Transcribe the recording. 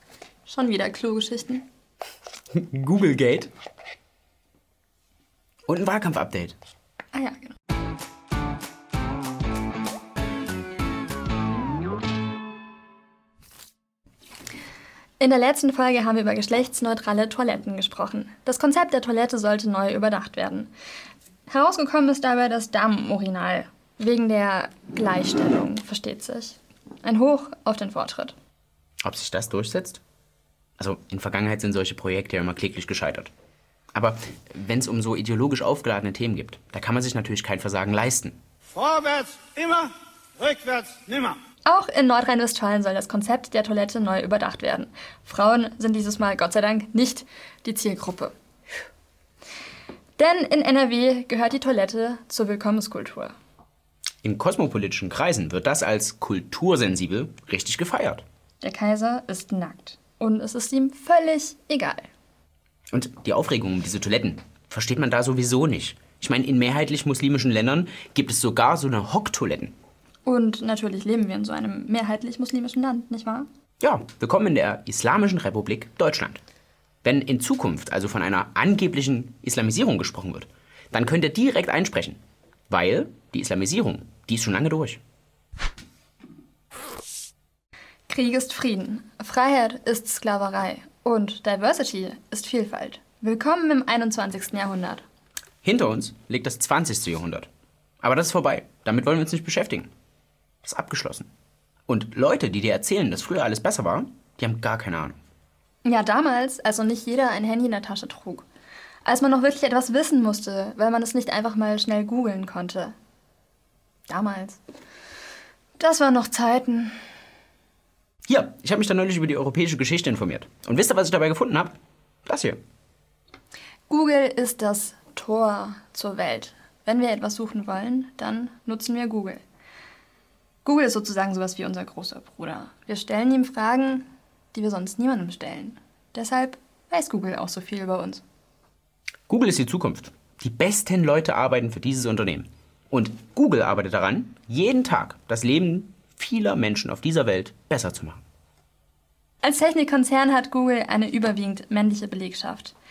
Schon wieder Klo-Geschichten. Google Gate. Und ein Wahlkampf-Update. Ah ja, genau. In der letzten Folge haben wir über geschlechtsneutrale Toiletten gesprochen. Das Konzept der Toilette sollte neu überdacht werden. Herausgekommen ist dabei das Damenurinal. Wegen der Gleichstellung, versteht sich. Ein Hoch auf den Fortschritt. Ob sich das durchsetzt? Also in Vergangenheit sind solche Projekte ja immer kläglich gescheitert. Aber wenn es um so ideologisch aufgeladene Themen gibt, da kann man sich natürlich kein Versagen leisten. Vorwärts immer, rückwärts nimmer. Auch in Nordrhein-Westfalen soll das Konzept der Toilette neu überdacht werden. Frauen sind dieses Mal Gott sei Dank nicht die Zielgruppe. Denn in NRW gehört die Toilette zur Willkommenskultur. In kosmopolitischen Kreisen wird das als kultursensibel richtig gefeiert. Der Kaiser ist nackt und es ist ihm völlig egal. Und die Aufregung um diese Toiletten versteht man da sowieso nicht. Ich meine, in mehrheitlich muslimischen Ländern gibt es sogar so eine Hocktoiletten. Und natürlich leben wir in so einem mehrheitlich muslimischen Land, nicht wahr? Ja, willkommen in der Islamischen Republik Deutschland. Wenn in Zukunft also von einer angeblichen Islamisierung gesprochen wird, dann könnt ihr direkt einsprechen. Weil die Islamisierung, die ist schon lange durch. Krieg ist Frieden, Freiheit ist Sklaverei und Diversity ist Vielfalt. Willkommen im 21. Jahrhundert. Hinter uns liegt das 20. Jahrhundert. Aber das ist vorbei. Damit wollen wir uns nicht beschäftigen. Das ist abgeschlossen. Und Leute, die dir erzählen, dass früher alles besser war, die haben gar keine Ahnung. Ja, damals, als noch nicht jeder ein Handy in der Tasche trug. Als man noch wirklich etwas wissen musste, weil man es nicht einfach mal schnell googeln konnte. Damals. Das waren noch Zeiten. Hier, ich habe mich da neulich über die europäische Geschichte informiert. Und wisst ihr, was ich dabei gefunden habe? Das hier. Google ist das Tor zur Welt. Wenn wir etwas suchen wollen, dann nutzen wir Google. Google ist sozusagen sowas wie unser großer Bruder. Wir stellen ihm Fragen, die wir sonst niemandem stellen. Deshalb weiß Google auch so viel über uns. Google ist die Zukunft. Die besten Leute arbeiten für dieses Unternehmen. Und Google arbeitet daran, jeden Tag das Leben vieler Menschen auf dieser Welt besser zu machen. Als Technikkonzern hat Google eine überwiegend männliche Belegschaft.